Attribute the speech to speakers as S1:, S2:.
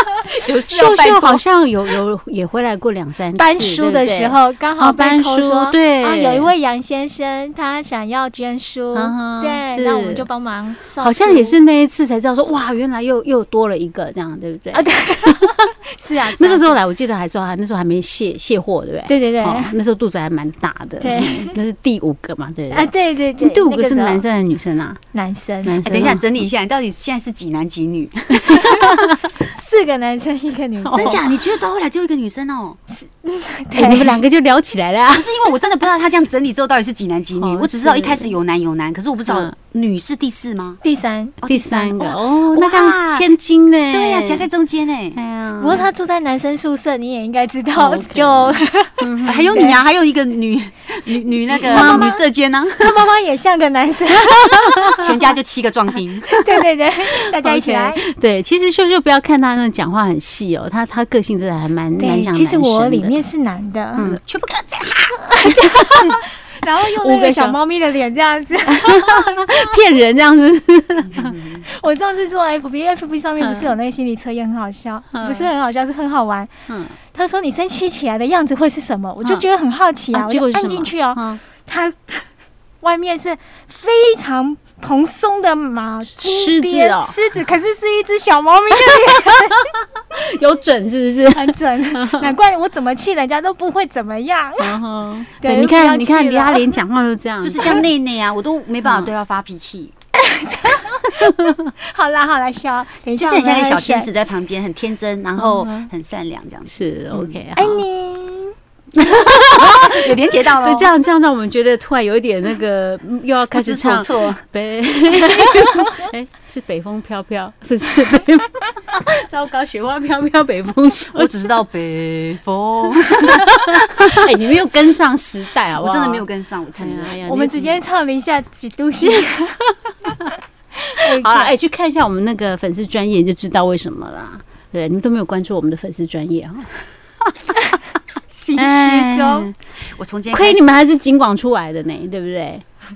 S1: 有
S2: 秀秀好像有有也回来过两三次，
S3: 搬书的时候刚好
S2: 哦搬
S3: 被 call
S2: 书
S3: 说
S2: 对
S3: 啊，有一位杨先生他想要捐书，
S2: 嗯哼是
S3: 对，那我们就帮忙
S2: 对不对，
S3: 送。
S2: 好像也是那一次才知道说哇，原来又又多了一个这样，对不对？
S3: 啊，对，是啊，
S2: 那个时
S3: 候，
S2: 候来，我记得还说还那时候还没卸卸货，对不对？
S3: 对对对，
S2: 哦，那时候肚子还蛮大的，
S3: 对
S2: 嗯，那是第五个嘛，对不
S3: 啊，
S2: 对？
S3: 对对对，
S2: 第五个
S3: 那
S2: 是
S3: 时候
S2: 男，生还是女生啊？
S3: 男生，
S2: 男
S1: 哎
S2: 生。
S1: 等一下，，整理一下，你到底现在是几男几女？
S3: 四个男生一个女生，
S1: 真假？你觉得到后来只有一个女生哦？
S2: 哎，哦你们两个就聊起来了啊
S1: 不。是因为我真的不知道他这样整理之后到底是几男几
S2: 哦
S1: 女，我只知道
S2: 是
S1: 一开始有男有男，可是我不知道
S2: 嗯
S1: 女是第四吗？
S3: 第三，
S1: 哦
S2: 第三个
S1: 哇
S2: 哦，
S1: 哇
S2: 那这样千金呢？
S1: 对呀，夹在中间欸呢。
S2: 哎呀，
S3: 不过他住在男生宿舍，你也应该知道，
S2: 哦，OK
S3: 就
S2: 嗯
S1: 还有你啊，还有一个女女女那个
S2: 妈妈
S1: 女射箭 呢，
S3: 他妈妈也像个 男生，
S1: 全家就七个壮丁。
S3: 对对对，大家一起来。
S2: 对，其实秀秀不要看她那讲话很细哦，她她个性真的还蛮蛮
S3: 对，
S2: 像
S3: 其实
S2: 男生
S3: 我
S2: 的
S3: 里面是男的，
S2: 嗯
S1: 全部给我站好！
S3: 然后用
S2: 五
S3: 那
S2: 个
S3: 个
S2: 小
S3: 小猫咪的脸这样子，
S2: 骗人这样子，
S3: 我上次做 FB，FB 上面不是有那个心理测验，很好笑，
S2: 嗯
S3: 不是很好笑，是很好玩。
S2: 嗯，
S3: 他说你生气起来的样子会是什么？我就觉得很好奇啊，
S2: 啊
S3: 我
S2: 结
S3: 就
S2: 果是什
S3: 按
S2: 么
S3: 进去哦，
S2: 嗯
S3: 它外面是非常蓬松的马
S2: 狮子
S3: 金边
S2: 哦
S3: 狮子可是是一只小猫咪，
S2: 有准是不是？
S3: 很 准，难怪我怎么气人家都不会怎么样。
S2: 然后
S3: 对
S2: 对，你
S3: 不要
S2: 看，你看
S3: 气了
S2: 李阿莲讲话都这样，
S1: 就是这样内内啊，我都没办法对他发脾气，
S3: 好啦好啦，小，等一
S1: 就
S3: 下
S1: 是很像个
S3: 我们
S1: 小
S3: 来
S1: 天
S3: 选
S1: 使在旁边，很天真，然后
S2: 嗯
S1: 很善良这样 子。
S2: 是 OK，
S3: 爱
S2: 好
S3: 你。
S1: 有连接到了，
S2: 对，这样这样让我们觉得突然有一点那个，嗯又要开
S1: 不
S2: 始
S1: 知所
S2: 唱
S1: 措。
S2: 北，哎，是北风飘飘， 不是北风，糟糕，雪花飘飘，北风萧
S1: 我只知道北风，
S2: 哎，你没有跟上时代，好不
S1: 我
S2: 好？
S1: 真的没有跟上，我承认。
S2: 哎呀
S3: 我们直接唱了一下几度 C。
S2: 好了， 哎、去看一下我们那个粉丝专业，你就知道为什么啦。对，你们都没有关注我们的粉丝专业哈，
S3: 心虚中，
S1: 我从今天开
S2: 哎亏
S1: 始
S2: 你们还是警广出来的呢，对不对？